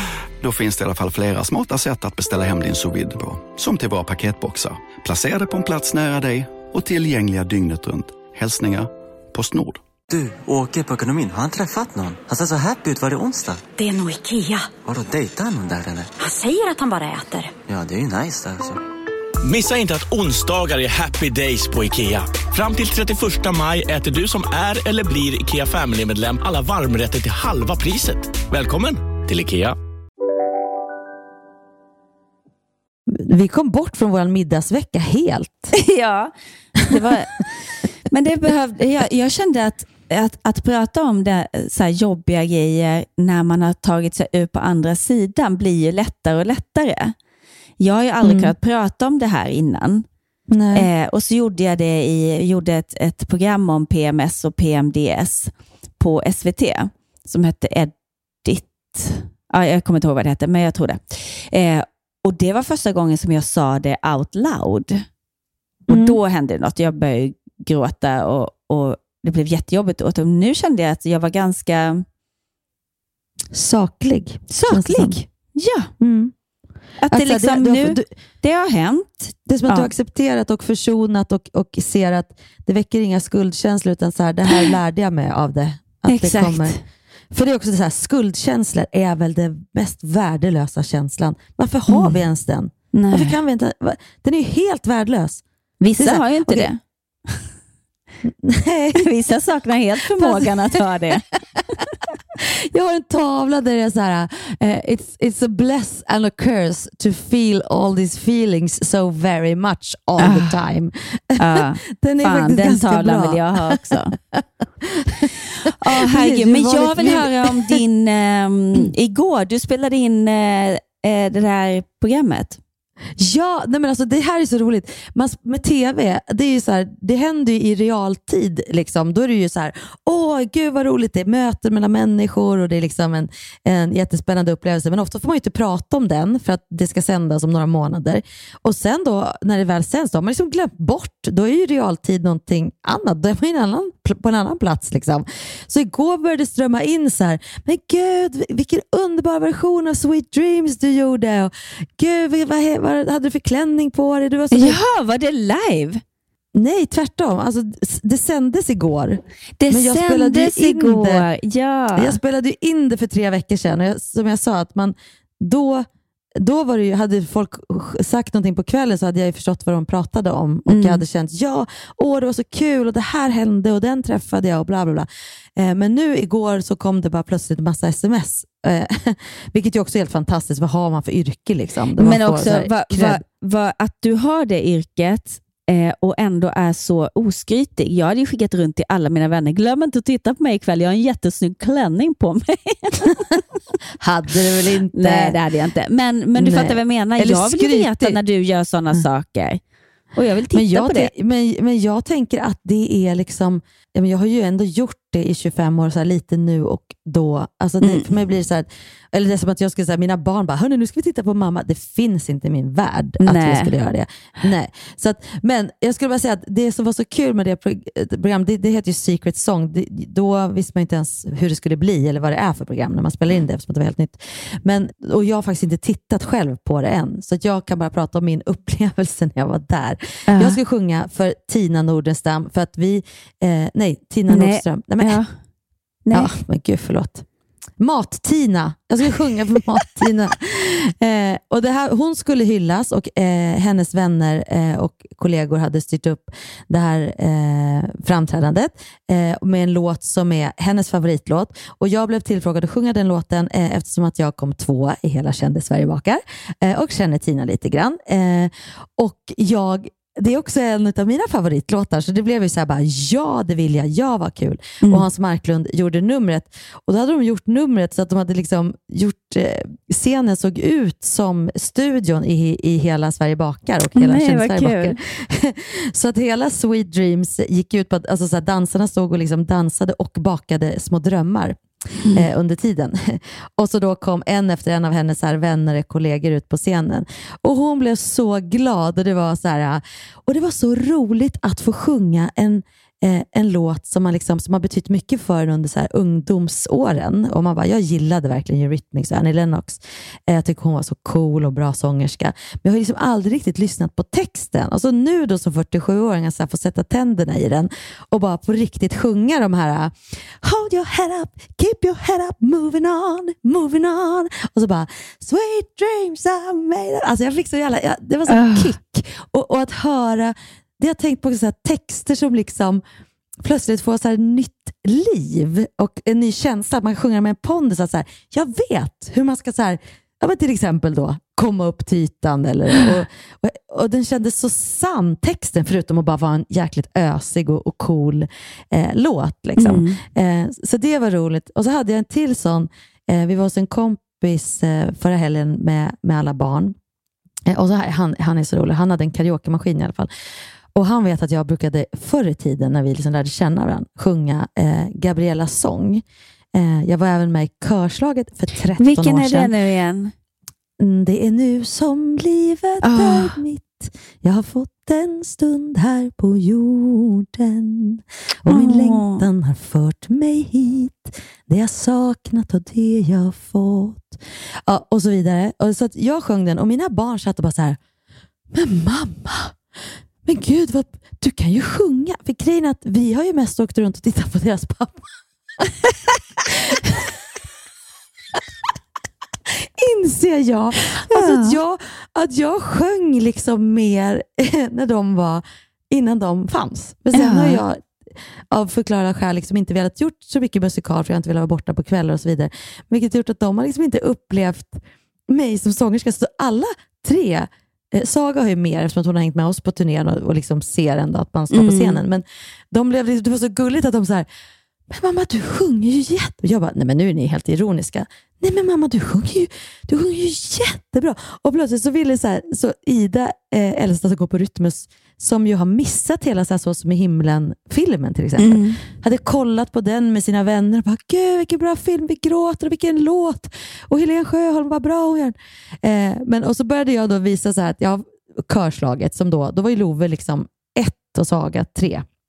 Då finns det i alla fall flera smarta sätt att beställa hem din sous vide på. Som till våra paketboxar, placerade på en plats nära dig och tillgängliga dygnet runt. Hälsningar Postnord. Du, åker på ekonomin. Har han träffat någon? Han ser så happy ut. Var det onsdag? Det är nog Ikea. Vadå, dejtar han någon där eller? Han säger att han bara äter. Ja, det är ju nice där alltså. Missa inte att onsdagar är happy days på IKEA. Fram till 31 maj äter du som är eller blir IKEA Family-medlem alla varmrätter till halva priset. Välkommen till IKEA. Vi kom bort från vår middagsvecka helt. ja, det var, men det behövde, jag, jag kände att, att, att prata om det, så här jobbiga grejer när man har tagit sig ut på andra sidan blir ju lättare och lättare. Jag har ju aldrig Mm. kunnat prata om det här innan. Eh, och så gjorde jag det i, gjorde ett, ett program om PMS och PMDS på SVT som hette Edit. Ja, jag kommer inte ihåg vad det hette, men jag tror det. Eh, och Det var första gången som jag sa det out loud. Och Då hände det något. Jag började gråta och, och det blev jättejobbigt. Och nu kände jag att jag var ganska saklig. det. Saklig, ja. Mm. Att det, Alltså, liksom du- du- nu, du- det har hänt. Det är som att du Ja. har accepterat och försonat och, och ser att det väcker inga skuldkänslor utan så här, det här lärde jag mig av det. Att Det Exakt. kommer. För det är också så här, skuldkänslor är väl den mest värdelösa känslan. Varför har Mm. vi ens den? Nej. Varför kan vi inte? Den är ju helt värdelös. Vissa Det här, har ju inte okej. det. Vissa saknar helt förmågan att ha det. Jag har en tavla där det är så här, eh, it's, it's a bless and a curse to feel all these feelings so very much all the time. Ja, den är fan, faktiskt den ganska tavlan bra. vill jag ha också. Precis, herregud. Men jag vill höra om din... ehm, igår, du spelade in eh, det där programmet. Ja, nej men alltså det här är så roligt. Man, med tv, det, är ju så här, det händer ju i realtid. Liksom. Då är det ju så här, åh gud vad roligt det är, möten mellan människor och det är liksom en, en jättespännande upplevelse. Men ofta får man ju inte prata om den för att det ska sändas om några månader. Och sen då, när det väl sänds, då har man liksom glömt bort. Då är ju realtid någonting annat. Då är man en annan, på en annan plats. Liksom. Så igår började det strömma in så här, men gud vilken underbar version av Sweet Dreams du gjorde. Och, gud vad, vad, vad hade du för klänning på dig? Du var så Ja, var det live? Nej, tvärtom. Alltså, det sändes igår. Det Men jag sändes igår. det. Ja. Jag spelade in det för tre veckor sedan och jag, som jag sa, att man, då, då var det ju, hade folk sagt någonting på kvällen så hade jag ju förstått vad de pratade om och Mm. jag hade känt ja, åh det var så kul och det här hände och den träffade jag och bla bla bla. Eh, men nu igår så kom det bara plötsligt massa sms. Eh, vilket ju också är helt fantastiskt. Vad har man för yrke? Liksom? Men också va, va, va, att du har det yrket eh, och ändå är så oskrytig. Jag hade ju skickat runt till alla mina vänner. Glöm inte att titta på mig ikväll. Jag har en jättesnygg klänning på mig. Hade du väl inte? Nej, det hade jag inte. Men, men du Nej. fattar vad jag menar. Eller jag vill ju veta skrytig. när du gör sådana saker. Och jag vill titta men jag på det. Men, men jag tänker att det är liksom, jag har ju ändå gjort i 25 år, så här, lite nu och då. Alltså det, Mm. För mig blir det så här, eller det är som att jag skulle säga, mina barn bara, hörni nu ska vi titta på mamma. Det finns inte i min värld att Nej. jag skulle göra det. Nej. Så att, men jag skulle bara säga att det som var så kul med det eh, programmet, det, det heter ju Secret Song. Det, då visste man inte ens hur det skulle bli eller vad det är för program när man spelar in det, eftersom det var helt nytt. Men, och jag har faktiskt inte tittat själv på det än, så att jag kan bara prata om min upplevelse när jag var där. Ja. Jag ska sjunga för Tina Nordenstam, för att vi, eh, nej, Tina Nej. Nordström. Nej, Ja. Nej. Ja, men gud förlåt. Mat-Tina. Jag ska sjunga för Mat-Tina. Eh, och det här, hon skulle hyllas och eh, hennes vänner eh, och kollegor hade styrt upp det här eh, framträdandet eh, med en låt som är hennes favoritlåt. Och Jag blev tillfrågad att sjunga den låten eh, eftersom att jag kom tvåa i Hela kände Sverige bakar och känner Tina lite grann. Och jag det är också en av mina favoritlåtar, så det blev ju så här bara, ja det vill jag, ja vad kul. Mm. Och Hans Marklund gjorde numret. Och då hade de gjort numret så att de hade liksom gjort, eh, scenen såg ut som studion i, i Hela Sverige bakar och Hela Nej, Sverige bakar. så att hela Sweet Dreams gick ut på att alltså så här, dansarna stod och liksom dansade och bakade små drömmar. Mm. Eh, under tiden. Och så då kom en efter en av hennes här vänner och kollegor ut på scenen. Och hon blev så glad och det var så här, och det var så roligt att få sjunga en, eh, en låt som, man liksom, som har betytt mycket för en under så här ungdomsåren. Och man bara, jag gillade verkligen Eurythmics och Annie Lennox. Eh, jag tycker hon var så cool och bra sångerska. Men jag har liksom aldrig riktigt lyssnat på texten. Och så nu då som 47-åring att få sätta tänderna i den och bara på riktigt sjunga de här Hold your head up, keep your head up, moving on, moving on. Och så bara Sweet dreams are made. Alltså jag fick så jävla... Jag, det var så Ah. kick. Och, och att höra... Det jag tänkt på så texter som liksom plötsligt får så nytt liv och en ny känsla. Att man sjunger med en pondus. Så här, jag vet hur man ska så här, ja, men till exempel då, komma upp till ytan. Eller, och, och, och den kändes så sann, texten, förutom att bara vara en jäkligt ösig och, och cool eh, låt. Liksom. Eh, så det var roligt. Och så hade jag en till sån. Eh, vi var hos en kompis eh, förra helgen med, med alla barn. Eh, och så här, han, han är så rolig. Han hade en karaokemaskin i alla fall. Och Han vet att jag brukade förr i tiden, när vi liksom lärde känna varandra, sjunga eh, Gabriellas sång. Eh, jag var även med i körslaget för 13 Vilken år är sedan. det nu igen? Mm, Det är nu som livet Ah. är mitt. Jag har fått en stund här på jorden. Och min Åh. längtan har fört mig hit. Det jag saknat och det jag fått. Ja, och så vidare. Och så jag sjöng den och mina barn satt och bara så här. Men mamma, men gud, vad, du kan ju sjunga. För grejen är att vi har ju mest åkt runt och tittat på deras pappa. Inser jag. Alltså att jag. Att jag sjöng liksom mer när de var, innan de fanns. Men sen Ja. har jag av förklarade skäl liksom inte velat gjort så mycket musikal för jag har inte velat vara borta på kvällar och så vidare. Vilket har gjort att de har liksom inte upplevt mig som sångerska. Så alla tre Saga har ju mer eftersom hon har hängt med oss på turnén och, och liksom ser ändå att man står på Mm. scenen. Men de blev, det var så gulligt att de så här, men mamma du sjunger ju jätte... Jag bara, nej men nu är ni helt ironiska. Nej men mamma du sjunger ju, du sjunger ju jättebra. Och plötsligt så ville så, här, så Ida, eh, äldsta som går på Rytmus, som ju har missat hela så, här, så som i himlen-filmen till exempel. Mm. Hade kollat på den med sina vänner och bara, gud vilken bra film, vi gråter och vilken låt. Och Helene Sjöholm, vad bra hon gör. Eh, men, och så började jag då visa så här att jag körslaget, som då, då var ju Love liksom ett och Saga tre.